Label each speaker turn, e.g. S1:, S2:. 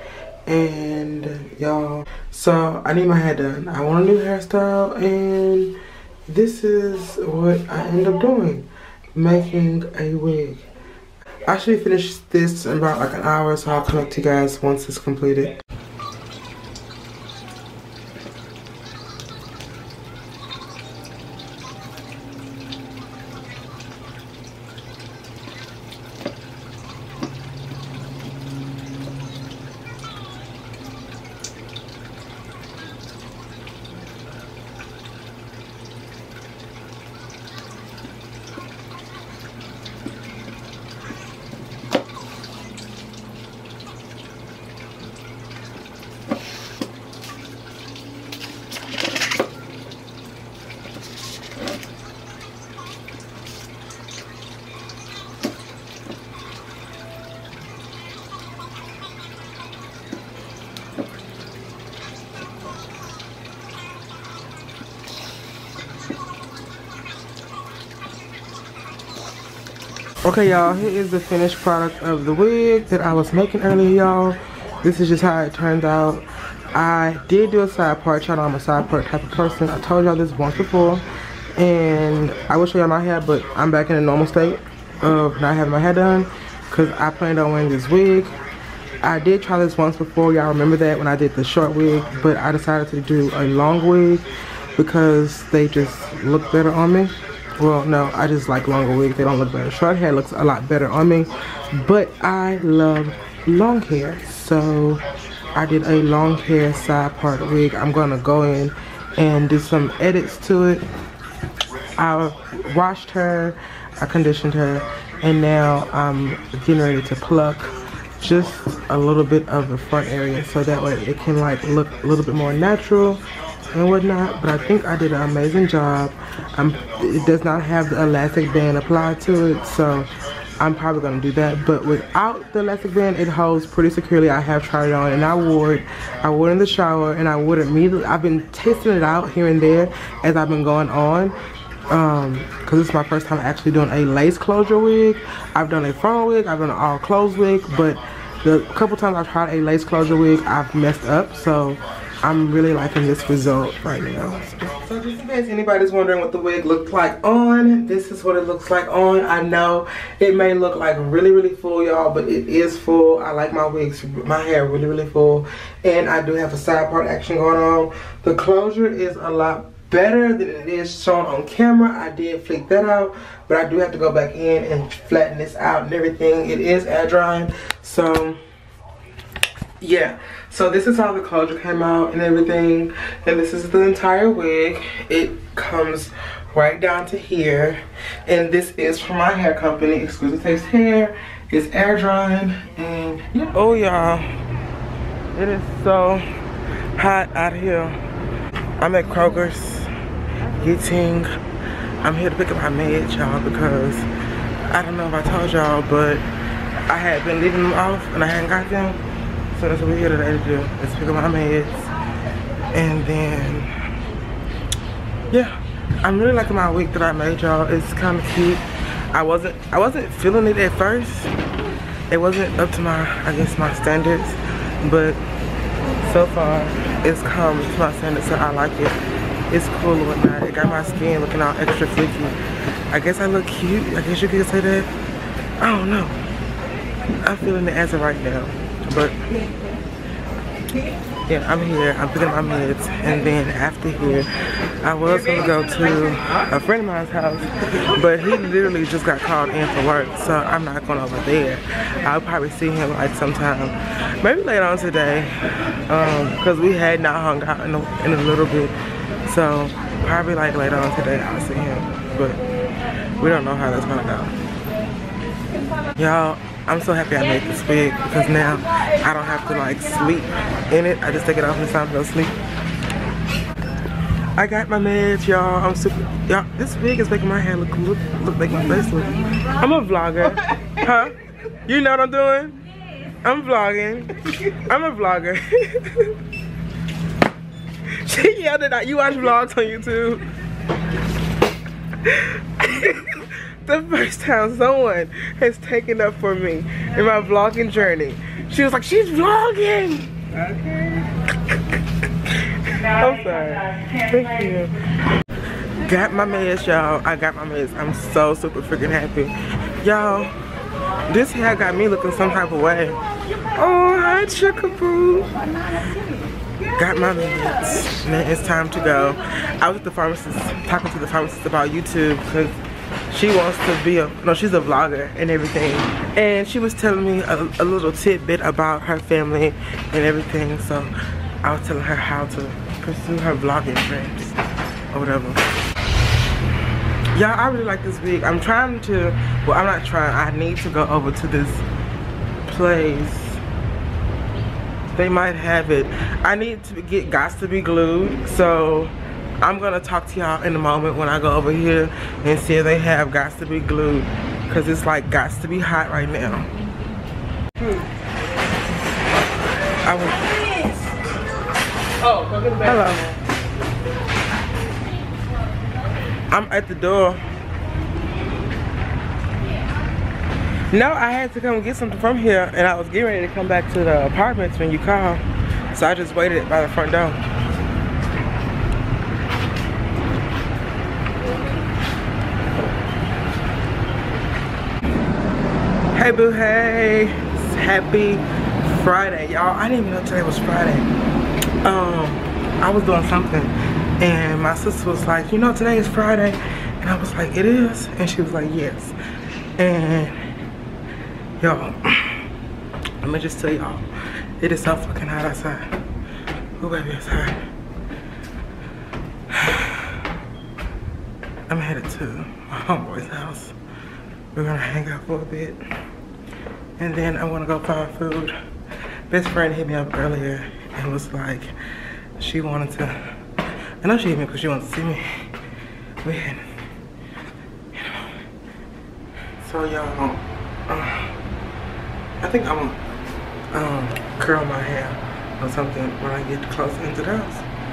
S1: And y'all, so I need my hair done. I want a new hairstyle and this is what I end up doing. Making a wig. I actually finished this in about like an hour so I'll connect to you guys once it's completed. Okay, y'all, here is the finished product of the wig that I was making earlier, y'all. This is just how it turned out. I did do a side part, y'all know I'm a side part type of person. I told y'all this once before, and I will show y'all my hair, but I'm back in a normal state of not having my hair done, because I planned on wearing this wig. I did try this once before, y'all remember that when I did the short wig, but I decided to do a long wig because they just look better on me well no i just like longer wigs. They don't look better. Short hair looks a lot better on me but i love long hair. So i did a long hair side part wig. I'm gonna go in and do some edits to it. I washed her i conditioned her and now i'm getting ready to pluck just a little bit of the front area so that way it can like look a little bit more natural and whatnot but i think i did an amazing job it does not have the elastic band applied to it, so I'm probably gonna do that. But without the elastic band, it holds pretty securely. I have tried it on and I wore it. I wore it in the shower and I wore it immediately. I've been testing it out here and there as I've been going on. Um, cause this is my first time actually doing a lace closure wig. I've done a front wig, I've done an all closed wig, but the couple times I've tried a lace closure wig, I've messed up. So I'm really liking this result right now. So just in case anybody's wondering what the wig looked like on, this is what it looks like on. I know it may look like really, really full, y'all, but it is full. I like my wigs, my hair really, really full. And I do have a side part action going on. The closure is a lot better than it is shown on camera. I did flick that out, but I do have to go back in and flatten this out and everything. It is air drying, so yeah. So this is how the closure came out and everything. And this is the entire wig. It comes right down to here. And this is from my hair company. Exquisite taste hair it's air drying. And yeah. Oh y'all. It is so hot out here. I'm at Kroger's getting i'm here to pick up my meds y'all because i don't know if i told y'all but i had been leaving them off and i hadn't got them so that's what we're here today to do. Is pick up my meds. And then, yeah. I'm really liking my wig that I made, y'all. It's kind of cute. I wasn't, I wasn't feeling it at first. It wasn't up to my, I guess, my standards. But so far, it's come to my standards, so I like it. It's cool and whatnot. It got my skin looking all extra flaky. I guess I look cute. I guess you could say that. I don't know. I'm feeling the answer right now. But yeah, I'm here. I'm picking up my meds, and then after here, I was gonna go to a friend of mine's house, but he literally just got called in for work, so I'm not going over there. I'll probably see him like sometime, maybe later on today, because um, we had not hung out in a, in a little bit. So probably like later on today, I'll see him, but we don't know how that's gonna go. Y'all, I'm so happy I made this wig because now I don't have to like sleep in it. I just take it off and time to go sleep. I got my meds, y'all. I'm super, y'all. This wig is making my hair look, look, look like my face look. I'm a vlogger, huh? You know what I'm doing? I'm vlogging. I'm a vlogger. she yelled it out. You watch vlogs on YouTube? the first time someone has taken up for me in my vlogging journey. She was like, she's vlogging. Okay. I'm sorry. Thank you. Got my meds, y'all. I got my meds. I'm so super freaking happy. Y'all, this hair got me looking some type of way. Oh, hi, Chickaboo. Got my meds. Man, it's time to go. I was at the pharmacist, talking to the pharmacist about YouTube because she wants to be a, no, she's a vlogger and everything. And she was telling me a, a little tidbit about her family and everything. So I was telling her how to pursue her vlogging dreams or whatever. Y'all, I really like this wig. I'm trying to, well, I'm not trying. I need to go over to this place they might have it i need to get Got2b Glued so i'm gonna talk to y'all in a moment when i go over here and see if they have Got2b Glued because it's like got to be hot right now I was, oh hello i'm at the door No, I had to come get something from here and I was getting ready to come back to the apartments when you called. So I just waited by the front door. Hey boo, hey. Happy Friday. Y'all, I didn't even know today was Friday. Um, I was doing something and my sister was like, you know today is Friday? And I was like, it is? And she was like, yes. And Y'all, let me just tell y'all, it is so fucking hot outside. Oh baby, it's hot. I'm headed to my homeboy's house. We're gonna hang out for a bit. And then I wanna go find food. Best friend hit me up earlier and was like, she wanted to, I know she hit me because she wanted to see me. Had, you know. So y'all, uh, I think I'm gonna um, curl my hair or something when I get closer into the house